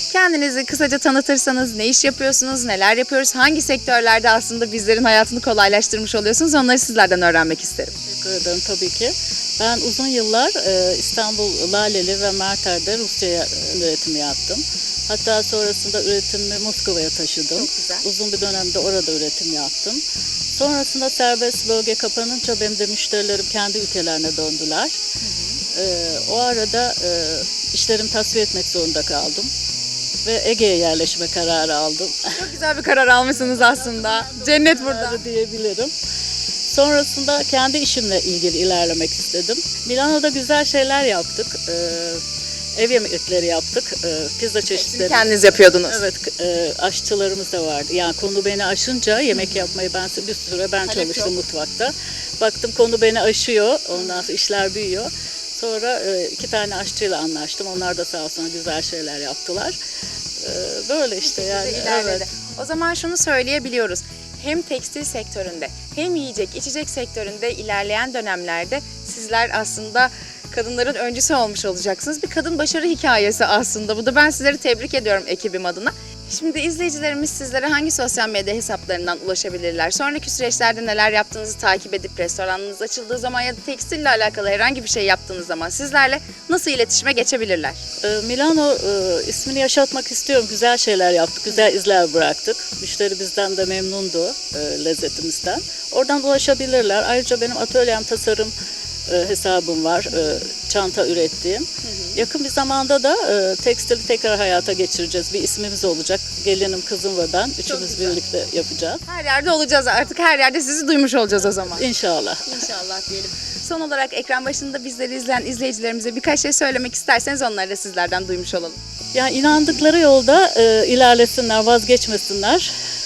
Kendinizi kısaca tanıtırsanız ne iş yapıyorsunuz, neler yapıyoruz, hangi sektörlerde aslında bizlerin hayatını kolaylaştırmış oluyorsunuz onları sizlerden öğrenmek isterim. Teşekkür ederim tabii ki. Ben uzun yıllar e, İstanbul Laleli ve Merter'de Rusya'ya üretimi yaptım. Hatta sonrasında üretimimi Moskova'ya taşıdım. Çok güzel. Uzun bir dönemde orada üretim yaptım. Sonrasında serbest bölge kapanınca benim de müşterilerim kendi ülkelerine döndüler. E, o arada e, işlerimi tasfiye etmek zorunda kaldım. Ve Ege'ye yerleşme kararı aldım. Çok güzel bir karar almışsınız aslında. Cennet. Burada diyebilirim. Sonrasında kendi işimle ilgili ilerlemek istedim. Milano'da güzel şeyler yaptık. Ee, ev yemekleri yaptık. Ee, pizza çeşitleri. Kendiniz yapıyordunuz. Evet, e, aşçılarımız da vardı. Yani konu beni aşınca yemek yapmayı ben bir süre ben Talep çalıştım yok. mutfakta. Baktım konu beni aşıyor. Ondan sonra işler büyüyor. Sonra e, iki tane aşçıyla anlaştım. Onlar da sağ olsun güzel şeyler yaptılar. Ee, böyle işte yani. Evet. O zaman şunu söyleyebiliyoruz. Hem tekstil sektöründe hem yiyecek içecek sektöründe ilerleyen dönemlerde sizler aslında kadınların öncüsü olmuş olacaksınız. Bir kadın başarı hikayesi aslında. Bu da ben sizleri tebrik ediyorum ekibim adına. Şimdi izleyicilerimiz sizlere hangi sosyal medya hesaplarından ulaşabilirler? Sonraki süreçlerde neler yaptığınızı takip edip restoranınız açıldığı zaman ya da tekstille alakalı herhangi bir şey yaptığınız zaman sizlerle nasıl iletişime geçebilirler? E, Milano e, ismini yaşatmak istiyorum. Güzel şeyler yaptık, güzel izler bıraktık. Müşteri bizden de memnundu e, lezzetimizden. Oradan ulaşabilirler. Ayrıca benim atölyem tasarım e, hesabım var. e, çanta ürettiğim. Yakın bir zamanda da e, tekstili tekrar hayata geçireceğiz. Bir ismimiz olacak. Gelinim, kızım ve ben. Üçümüz güzel. birlikte yapacağız. Her yerde olacağız artık. Her yerde sizi duymuş olacağız o zaman. İnşallah. İnşallah diyelim. Son olarak ekran başında bizleri izleyen izleyicilerimize birkaç şey söylemek isterseniz onları da sizlerden duymuş olalım. Yani inandıkları yolda e, ilerlesinler, vazgeçmesinler.